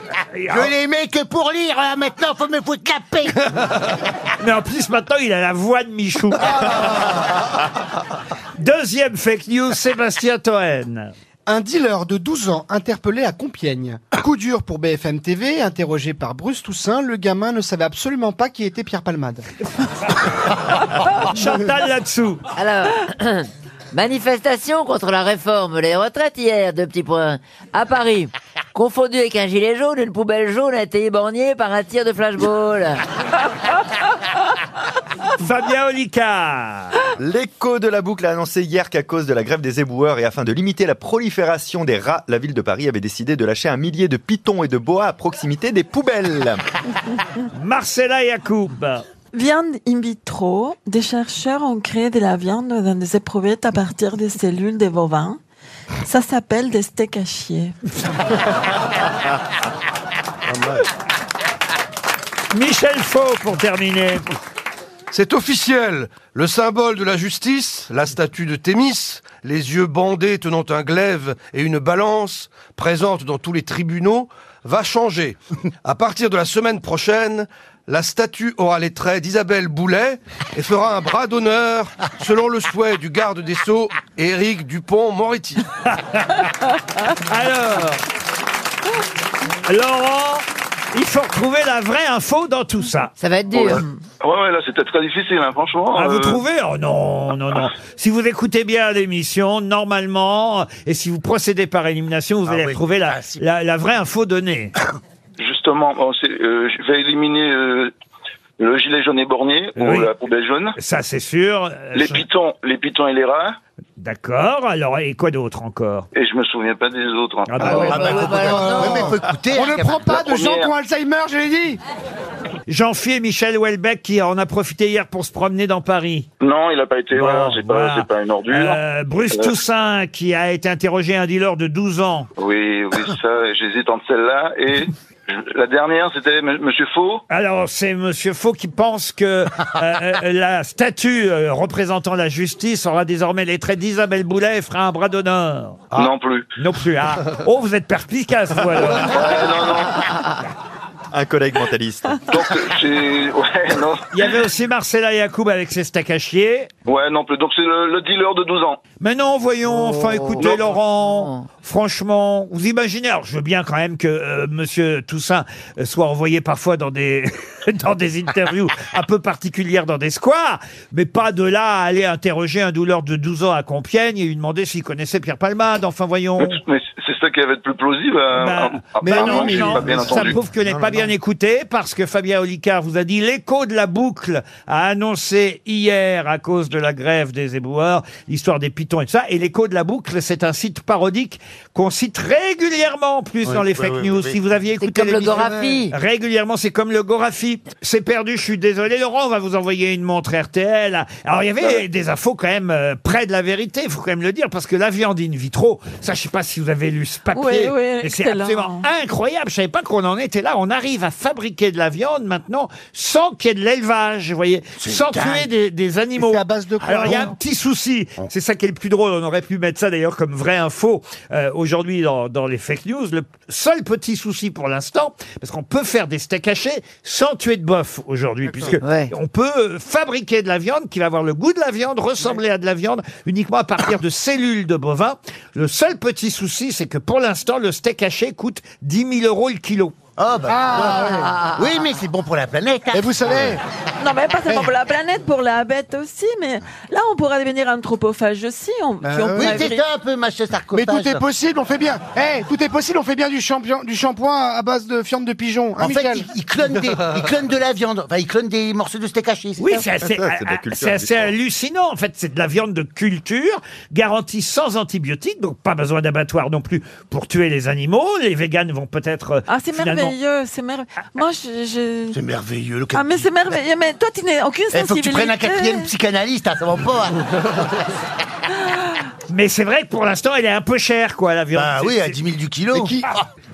Et, ah, Je les mets que pour lire, hein. maintenant faut me foutre la paix Mais en plus, maintenant, il a la voix de Michou. Deuxième fake news, Sébastien Toen. Un dealer de 12 ans interpellé à Compiègne. Coup dur pour BFM TV, interrogé par Bruce Toussaint, le gamin ne savait absolument pas qui était Pierre Palmade. Chantal là-dessous. Alors, manifestation contre la réforme des retraites hier, deux petits points. À Paris, confondu avec un gilet jaune, une poubelle jaune a été éborgnée par un tir de flashball. Fabien Olicard. L'écho de la boucle a annoncé hier qu'à cause de la grève des éboueurs et afin de limiter la prolifération des rats, la ville de Paris avait décidé de lâcher un millier de pitons et de boas à proximité des poubelles. Ah. Marcella Yacoub. Viande in vitro, des chercheurs ont créé de la viande dans des éprouvettes à partir des cellules des bovins. Ça s'appelle des steaks à chier. Ah, Michel Faux pour terminer. C'est officiel. Le symbole de la justice, la statue de Thémis, les yeux bandés tenant un glaive et une balance, présente dans tous les tribunaux, va changer. À partir de la semaine prochaine, la statue aura les traits d'Isabelle Boulet et fera un bras d'honneur selon le souhait du garde des Sceaux, Éric Dupont-Moretti. Alors, Laurent, il faut retrouver la vraie info dans tout ça. Ça va être euh, Oh là. Ouais, ouais, là, c'était très difficile, hein, franchement. Ah, vous euh, trouvez Oh non, non, non. Si vous écoutez bien l'émission, normalement, et si vous procédez par élimination, Ah vous allez trouver la, la, la vraie info donnée. Justement, bon, c'est, euh, je vais éliminer euh, le gilet jaune éborgné, ou Oui. la poubelle jaune, Ça, c'est sûr. les pitons, les pitons et les rats, D'accord. Alors, et quoi d'autre encore et je me souviens pas des autres. hein. Ah bah ouais. Ah bah, faut- Euh, Ouais, mais faut écouter, On ne prend pas La de gens qui première. ont Alzheimer, je l'ai dit. Jean-Philippe et Michel Houellebecq qui en a profité hier pour se promener dans Paris. Non, il a pas été, voilà, c'est voilà. pas, c'est pas une ordure. Euh, Bruce Euh, Toussaint qui a été interrogé un dealer de 12 ans. Oui, oui, ça, j'hésite entre celle-là et je- la dernière, c'était M- Monsieur Faux. Alors c'est Monsieur Faux qui pense que euh, euh, la statue euh, représentant la justice aura désormais les traits d'Isabelle Boulet et fera un bras d'honneur. Ah. Non plus. Non plus. ah. Oh, vous êtes perspicace, vous alors. Un collègue mentaliste. Donc, j'ai- ouais, non. Il y avait aussi Marcella Yacoub avec ses steaks à chier. Ouais, non plus. Donc, c'est le, le dealer de 12 ans. Mais non, voyons, enfin écoutez Non. Laurent, franchement, vous imaginez, alors je veux bien quand même que euh, Monsieur Toussaint euh, soit envoyé parfois dans des dans des interviews un peu particulières dans des squares, mais pas de là à aller interroger un douleur de 12 ans à Compiègne et lui demander s'il connaissait Pierre Palmade, enfin voyons. Mais c'est ça qui avait de plus plausible. euh, Bah, apparemment, j'ai pas bien ça entendu. prouve que n'est pas bien écouté parce que Fabien Olicard vous a dit l'écho de la boucle a annoncé hier à cause de la grève des éboueurs l'histoire des pitons et tout ça et l'écho de la boucle c'est un site parodique qu'on cite régulièrement en plus Oui, dans les oui, fake oui, news oui. si vous aviez C'est écouté comme le l'émission- Gorafi. régulièrement c'est comme le Gorafi c'est perdu je suis désolé Laurent on va vous envoyer une montre RTL alors il y avait des infos quand même euh, près de la vérité il faut quand même le dire parce que la viande in vitro ça je sais pas si vous avez lu ce papier Oui, oui, mais c'est excellent. absolument incroyable. Je savais pas qu'on en était là. On arrive à fabriquer de la viande maintenant sans qu'il y ait de l'élevage, vous voyez, sans dingue. tuer des, des animaux. à base de quoi, Alors il y a un non petit souci. C'est ça qui est le plus drôle. On aurait pu mettre ça d'ailleurs comme vraie info euh, aujourd'hui dans, dans les fake news. Le seul petit souci pour l'instant, parce qu'on peut faire des steaks hachés sans tuer de bœuf aujourd'hui, puisque on peut euh, fabriquer de la viande qui va avoir le goût de la viande, ressembler à de la viande uniquement à partir de cellules de bovins. Le seul petit souci, c'est que pour l'instant, le steak haché coûte 10 000 euros le kilo. Ah, bah, Ah. ouais. Oui, mais c'est bon pour la planète. Et vous savez Non, mais pas seulement pour la planète, pour la bête aussi. Mais là, on pourra devenir anthropophage aussi. On, puis on Euh, oui, pourrait c'est vri- ça un peu, machin Mais sarcophage. tout est possible, on fait bien. Eh, tout est possible, on fait bien du champion, du shampoing à base de fientes de pigeon. Hein, En fait, ils, ils clonent des, ils clonent de la viande. Enfin, ils clonent des morceaux de steak haché. Oui, ça c'est assez, ah, c'est assez hallucinant. En fait, c'est de la viande de culture, garantie sans antibiotiques, donc pas besoin d'abattoir non plus pour tuer les animaux. Les véganes vont peut-être euh, Ah, c'est finalement- merveilleux, c'est merveilleux. Moi, je. je- C'est merveilleux, le Ah, mais c'est merveilleux. Mais toi, tu n'es aucune Il sensibilité. Eh, faut que tu prennes un quatrième psychanalyste, hein, ça va pas. Mais c'est vrai que pour l'instant, elle est un peu chère, quoi, la viande. Bah C'est- oui, à c'est- 10 000 du kilo. Ah.